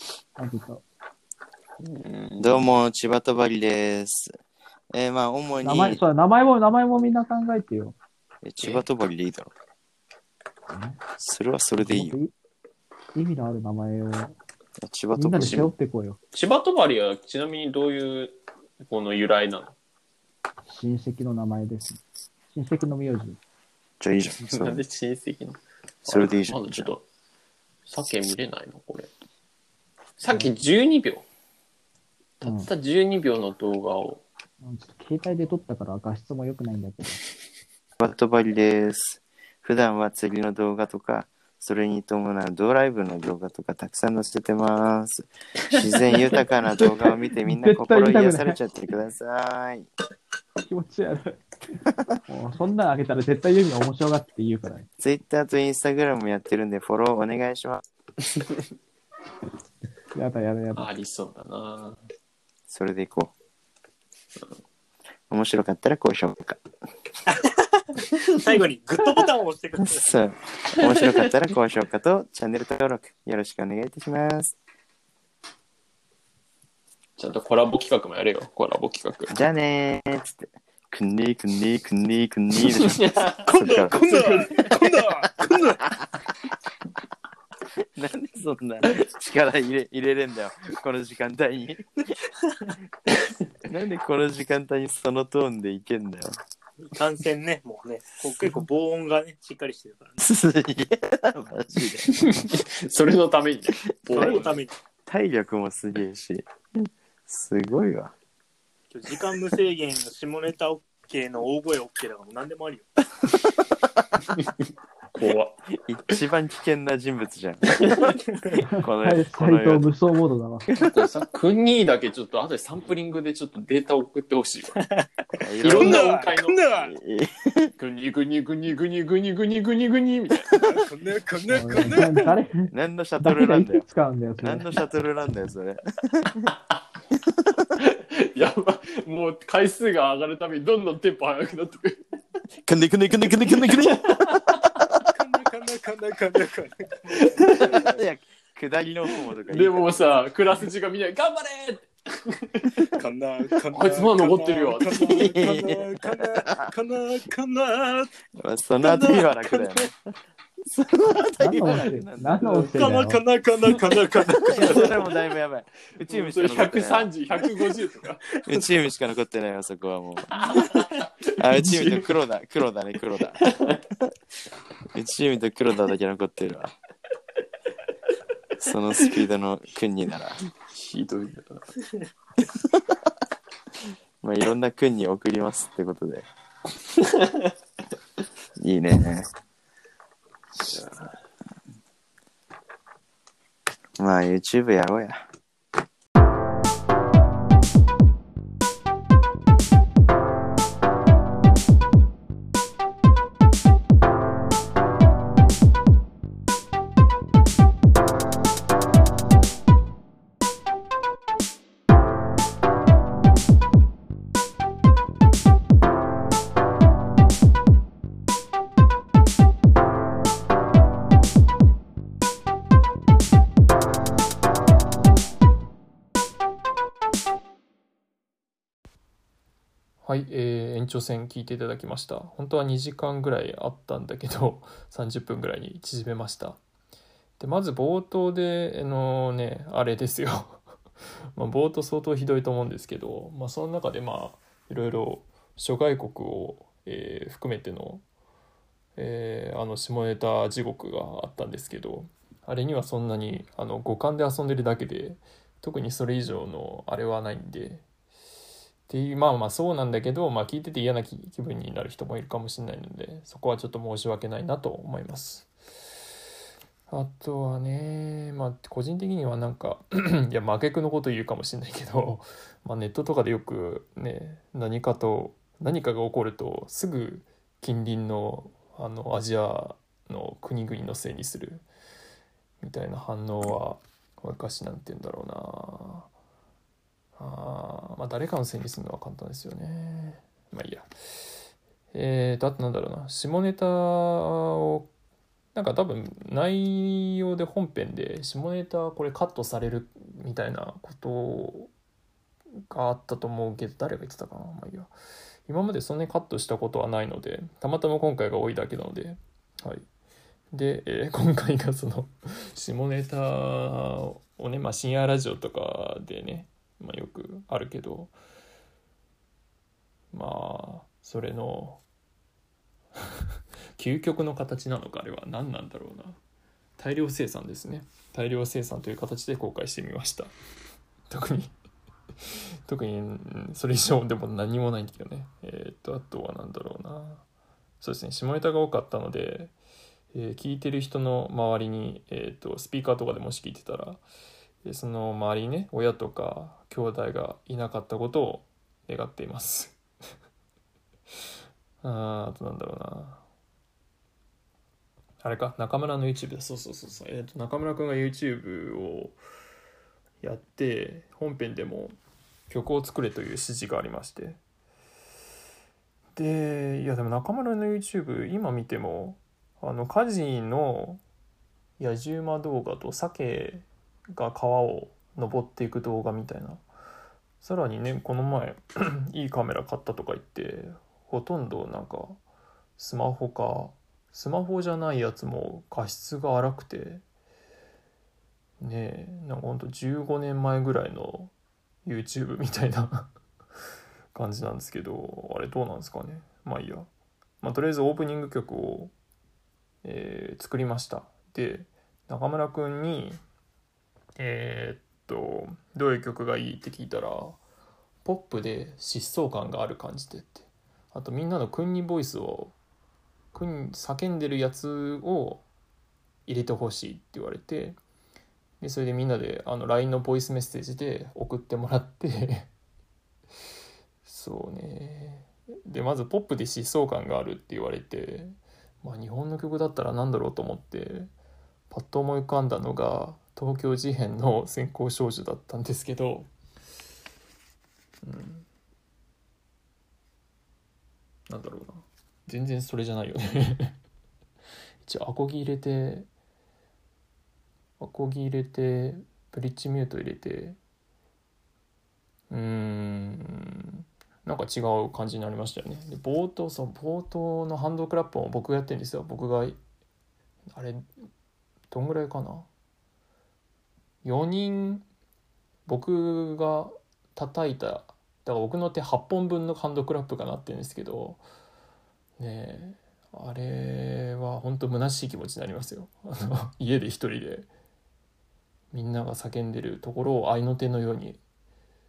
あとさうんどうも、千葉とばりです。えー、まあ、主に名、前、そう、名前も、名前もみんな考えてよ。え千葉とばりでいいだろえ。それはそれでいいよ。意味のある名前を、千葉みとんなばでり。背負ってこうよ。千葉とばりはちなみにどういう、この由来なの親戚の名前です。親戚の名字。じゃあいいじゃん。そなれんでで親戚のそれでいいじゃんあまだちょっと、鮭見れないのこれ。さっき12秒。たうんっ。た12秒の動画を。うんちょっと携帯で撮ったから画質も良くないんだけど。 バットバリです。普段は釣りの動画とか、それに伴うドライブの動画とかたくさん載せてます。自然豊かな動画を見てみんな絶対心見たくない癒されちゃってください。気持ち悪い。もうそんなんあげたら絶対ユミが面白がって言うからね。 Twitter と Instagram もやってるんでフォローお願いします。やだやだやだ。ありそうだなそれでいこう。面白かったら高評価。最後にグッドボタンを押してください。そう。面白かったら高評価とチャンネル登録よろしくお願いいたします。ちゃんとコラボ企画もやれよ。コラボ企画。じゃあねーっつって。くねくねくねくねでしょ。そっから今度は、今度は、今度は、なんでそんな力入れ入れれんだよ、この時間帯に。なんでこの時間帯にそのトーンでいけんだよ。感染ね、もうね、こう結構防音がね、しっかりしてるからね。すげえな、マジで。それのためにね。それのために、体力もすげえし、すごいわ。今日時間無制限の下ネタ OK の大声 OK だからもう何でもありよ。怖っ一番危険な人物じゃん。こはい、の、この斎藤世無双モードだわ。これさ、クニーだけちょっと、後でサンプリングでちょっとデータ送ってほしいわ。いいろんな音階今度の、は、クニークニークニークニークニークニークニークニーみたいな。こねこねこ誰ね。誰何のシャトルなん誰がいだよつ。使うんだよ、それ何。のシャトルなんだよ、それ。やば、もう回数が上がるたびにどんどんテンポ速くなってくる。くねくねくねくねくねくね。こねこねこねこねこね。いや、下りの方とかいいでもさ、クラス時間みんな、頑張れってかなかなあいつまだ残ってるよかなかなかなかなまあその後には楽だよね。その後何にのは楽音声なんだよ何の音声かだなよ。かなかなかなかな。いやそれもだいぶやばい。うチームしか残ってない。 130、150とか。 うチームしか残ってないよ、そこ はもう。あ、うチームと黒だ、黒だね、黒だ。うチームと黒だだけ残ってるわ。そのスピードの訓になら。ひどいな。 まあ、いろんな訓に送りますってことで。いいね。まあ、YouTube やろうや。はい、えー延長戦聞いていただきました。本当は2時間ぐらいあったんだけど、30分 ぐらいに縮めました。で、まず冒頭で、あのね、あれですよ。 まあ冒頭相当ひどいと思うんですけど、まあ、その中で、まあ、いろいろ諸外国を、えー含めての、えーあの下ネタ地獄があったんですけど、あれにはそんなにあの五感で遊んでるだけで、特にそれ以上のあれはないんで、っていうまあまあそうなんだけど、まあ、聞いてて嫌な気気分になる人もいるかもしれないのでそこはちょっと申し訳ないなと思いますあとはねまあ個人的にはなんか いや真逆のこと言うかもしれないけど、 まあ、ネットとかでよくね何かと何かが起こるとすぐ近隣のあのアジアの国々のせいにするみたいな反応は昔なんて言うんだろうなあーまあ誰かのせいにするのは簡単ですよねまあいいやえーとあとなんだろうな下ネタをなんか多分内容で本編で下ネタこれカットされるみたいなことがあったと思うけど誰が言ってたかなまあいいや今までそんなにカットしたことはないのでたまたま今回が多いだけなのではいで、えー今回がその下ネタをね、まあ、深夜ラジオとかでね、まあ、よくあるけどまあそれの 究極の形なのかあれは何なんだろうな大量生産ですね大量生産という形で公開してみました特に 特にうんそれ以上でも何もないんだけどねえーっとあとは何だろうなそうですね下ネタが多かったので、えー聞いてる人の周りに、えーっとスピーカーとかでもし聞いてたら、えーその周りにね親とか兄弟がいなかったことを願っています あーあとなんだろうなあれか中村の YouTube だそうそうそうそう、えー、と中村くんが YouTube をやって本編でも曲を作れという指示がありましてでいやでも中村の YouTube 今見てもあのカジの野じ馬動画と鮭が川を登っていく動画みたいなさらにねこの前 いいカメラ買ったとか言ってほとんどなんかスマホかスマホじゃないやつも画質が荒くてねえなんかほんと15年前ぐらいの YouTube みたいな 感じなんですけどあれどうなんですかねまあいいや、まあ、とりあえずオープニング曲を、えー作りましたで中村くんにえーっとどういう曲がいいって聞いたらポップで疾走感がある感じでってあとみんなの君にボイスを君叫んでるやつを入れてほしいって言われてでそれでみんなであの LINE のボイスメッセージで送ってもらって そうねでまずポップで疾走感があるって言われて、まあ、日本の曲だったら何だろうと思ってパッと思い浮かんだのが東京事変の先行少女だったんですけど、うん、なんだろうな全然それじゃないよね 一応アコギ入れてアコギ入れてブリッジミュート入れてうーんなんか違う感じになりましたよねで冒頭その冒頭のハンドクラップも僕がやってるんですよ僕があれどんぐらいかな4人僕が叩いただから僕の手8本分のハンドクラップがなってるんですけどねえあれは本当虚しい気持ちになりますよ あの家で一人でみんなが叫んでるところを合いの手のように